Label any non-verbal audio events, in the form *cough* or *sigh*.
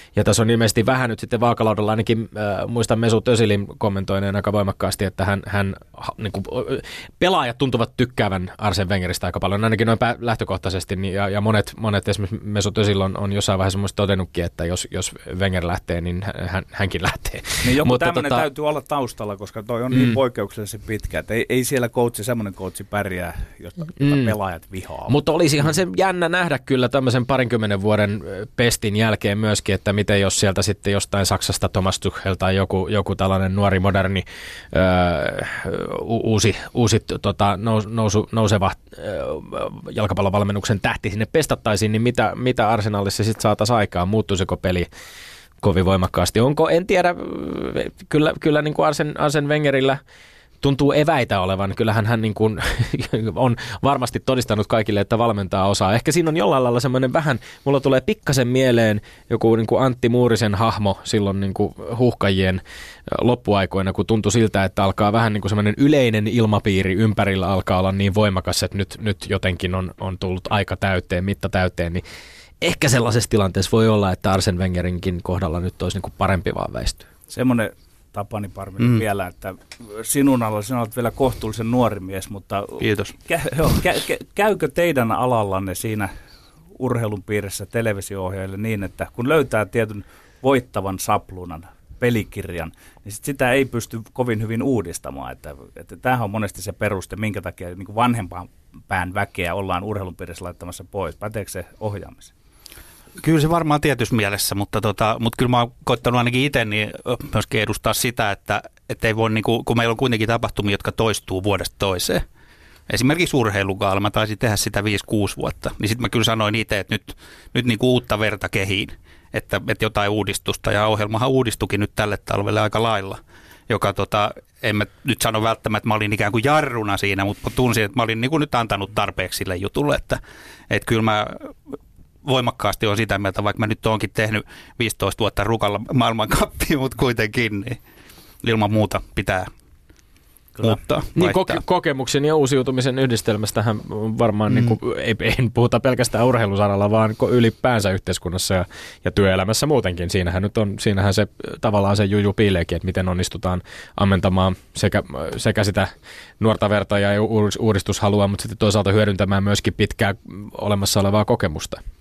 ja tässä on ilmeisesti vähän nyt sitten vaakalaudalla, ainakin äh, muistan Mesut Özilin kommentoineen aika voimakkaasti, että hän, hän niin kuin, pelaajat tuntuvat tykkäävän Arsen Wengeristä aika paljon, ainakin noin lähtökohtaisesti, niin, ja, ja monet, monet esimerkiksi Mesut Özil on, on jossain vaiheessa muista todennutkin, että jos, jos Wenger lähtee, niin hän, hänkin lähtee. Niin joku Mutta tämmöinen tota... täytyy olla taustalla, koska toi on niin mm. niin poikkeuksellisen pitkä, että ei, ei siellä coachi, semmoinen coachi pärjää, josta, mm. pelaajat vihaa. Mutta olisihan se jännä nähdä kyllä tämmöisen parinkymmenen vuoden pestin jälkeen myöskin, että miten jos sieltä sitten jostain Saksasta Thomas Tuchel tai joku, joku tällainen nuori moderni öö, uusi, uusi tota, nous, nousu, nouseva jalkapallovalmennuksen tähti sinne pestattaisiin, niin mitä, mitä arsenaalissa sitten saataisiin aikaan? Muuttuisiko peli kovin voimakkaasti? Onko, en tiedä, kyllä, kyllä niin kuin Arsen, Arsen Wengerillä – tuntuu eväitä olevan. Kyllähän hän niin kuin *laughs* on varmasti todistanut kaikille, että valmentaa osaa. Ehkä siinä on jollain lailla semmoinen vähän, mulla tulee pikkasen mieleen joku niin kuin Antti Muurisen hahmo silloin niin kuin huhkajien loppuaikoina, kun tuntui siltä, että alkaa vähän niin kuin semmoinen yleinen ilmapiiri ympärillä alkaa olla niin voimakas, että nyt, nyt jotenkin on, on tullut aika täyteen, mitta täyteen, niin ehkä sellaisessa tilanteessa voi olla, että Arsen Wengerinkin kohdalla nyt olisi niin kuin parempi vaan väistyä. Semmoinen Tapani Parminen mm. vielä, että sinun alla sinä olet vielä kohtuullisen nuori mies, mutta Kiitos. Kä, jo, kä, kä, käykö teidän alallanne siinä urheilun piirissä televisio niin, että kun löytää tietyn voittavan sapluunan, pelikirjan, niin sit sitä ei pysty kovin hyvin uudistamaan. Että, että tämähän on monesti se peruste, minkä takia niin vanhempaan pään väkeä ollaan urheilun piirissä laittamassa pois. Päteekö se ohjaamiseen? Kyllä se varmaan tietyssä mielessä, mutta, tota, mutta kyllä mä oon koittanut ainakin itse niin myöskin edustaa sitä, että, ei voi, niin kuin, kun meillä on kuitenkin tapahtumia, jotka toistuu vuodesta toiseen. Esimerkiksi urheilukaalla, mä taisin tehdä sitä 5-6 vuotta, niin sitten mä kyllä sanoin itse, että nyt, nyt niin kuin uutta verta kehiin, että, että jotain uudistusta, ja ohjelmahan uudistukin nyt tälle talvelle aika lailla joka tota, en mä nyt sano välttämättä, että mä olin ikään kuin jarruna siinä, mutta tunsin, että mä olin niin kuin nyt antanut tarpeeksi sille jutulle, että, että kyllä mä voimakkaasti on sitä mieltä, vaikka mä nyt oonkin tehnyt 15 vuotta rukalla maailmankappia, mutta kuitenkin niin ilman muuta pitää muuttaa. Niin koke- kokemuksen ja uusiutumisen yhdistelmästähän varmaan, mm. niin kuin, ei, ei puhuta pelkästään urheilusaralla, vaan ylipäänsä yhteiskunnassa ja, ja työelämässä muutenkin. Siinähän nyt on, siinähän se tavallaan se juju piileekin, että miten onnistutaan ammentamaan sekä, sekä sitä nuorta verta ja uudistushalua, mutta sitten toisaalta hyödyntämään myöskin pitkää olemassa olevaa kokemusta.